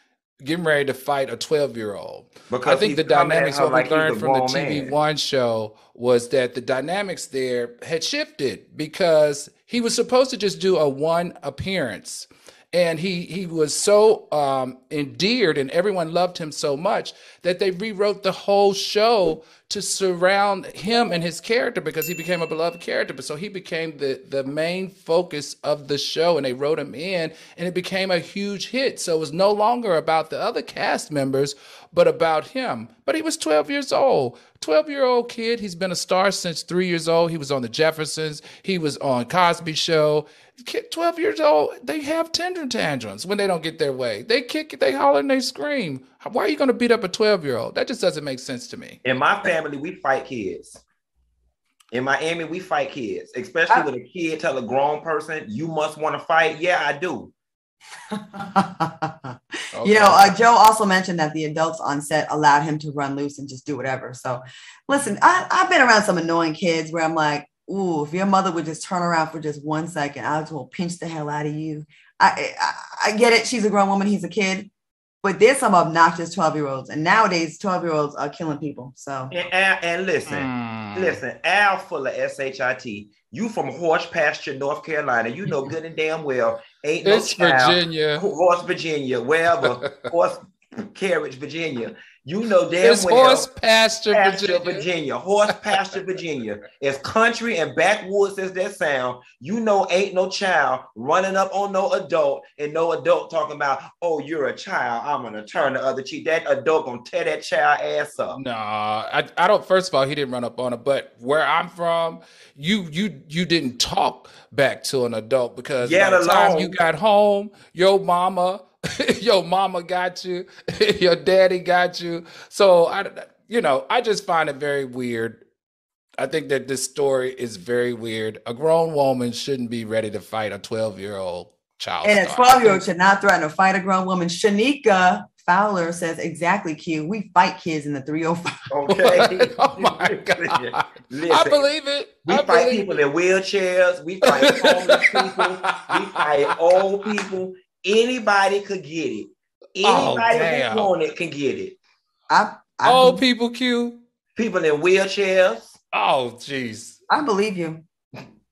getting ready to fight a 12 year old? Because I think the dynamics, what like we learned from the TV man. One show was that the dynamics there had shifted because he was supposed to just do a one appearance and he he was so um, endeared and everyone loved him so much that they rewrote the whole show to surround him and his character because he became a beloved character. But so he became the the main focus of the show and they wrote him in and it became a huge hit. So it was no longer about the other cast members but about him. But he was 12 years old. 12 year old kid. He's been a star since 3 years old. He was on the jeffersons. He was on cosby show 12 years old, they have tender tantrums when they don't get their way. They kick, they holler, and they scream. Why are you going to beat up a 12 year old? That just doesn't make sense to me. In my family, we fight kids. In Miami, we fight kids, especially when a kid tell a grown person, "You must want to fight." Yeah, I do. You know, uh, Jo also mentioned that the adults on set allowed him to run loose and just do whatever. So, listen, I, I've been around some annoying kids where I'm like, ooh, if your mother would just turn around for just one second, I just will pinch the hell out of you. I, I I get it. She's a grown woman. He's a kid. But there's some obnoxious 12 year olds. And nowadays, 12 year olds are killing people. So, And, Al- and listen, Mm. listen, Al full of shit. You from Horse Pasture, North Carolina. You know good and damn well ain't no It's child. Virginia. Horse Virginia, wherever, Horse Carriage, Virginia. You know damn It's well. horse pasture, Pasture, Virginia. Virginia. Horse pasture, Virginia. As country and backwoods as that sound, you know, ain't no child running up on no adult and no adult talking about, oh, you're a child. I'm gonna turn the other cheek. That adult gonna tear that child ass up. Nah, I, I don't. First of all, he didn't run up on her. But where I'm from, you you you didn't talk back to an adult because Yeah, by the time you got home, your mama, your mama got you, your daddy got you. So I, you know, I just find it very weird. I think that this story is very weird. A grown woman shouldn't be ready to fight a 12 year old child. and a 12 year old should not threaten to fight a grown woman. Shanika Fowler says, exactly, Q. We fight kids in the 305. Okay. oh my god! I believe it. we I fight believe people in wheelchairs. We fight homeless people. We fight old people. Anybody could get it. Oh, Anybody damn. who want it can get it. I, I, Old people Q. People in wheelchairs, Oh, jeez. I believe you.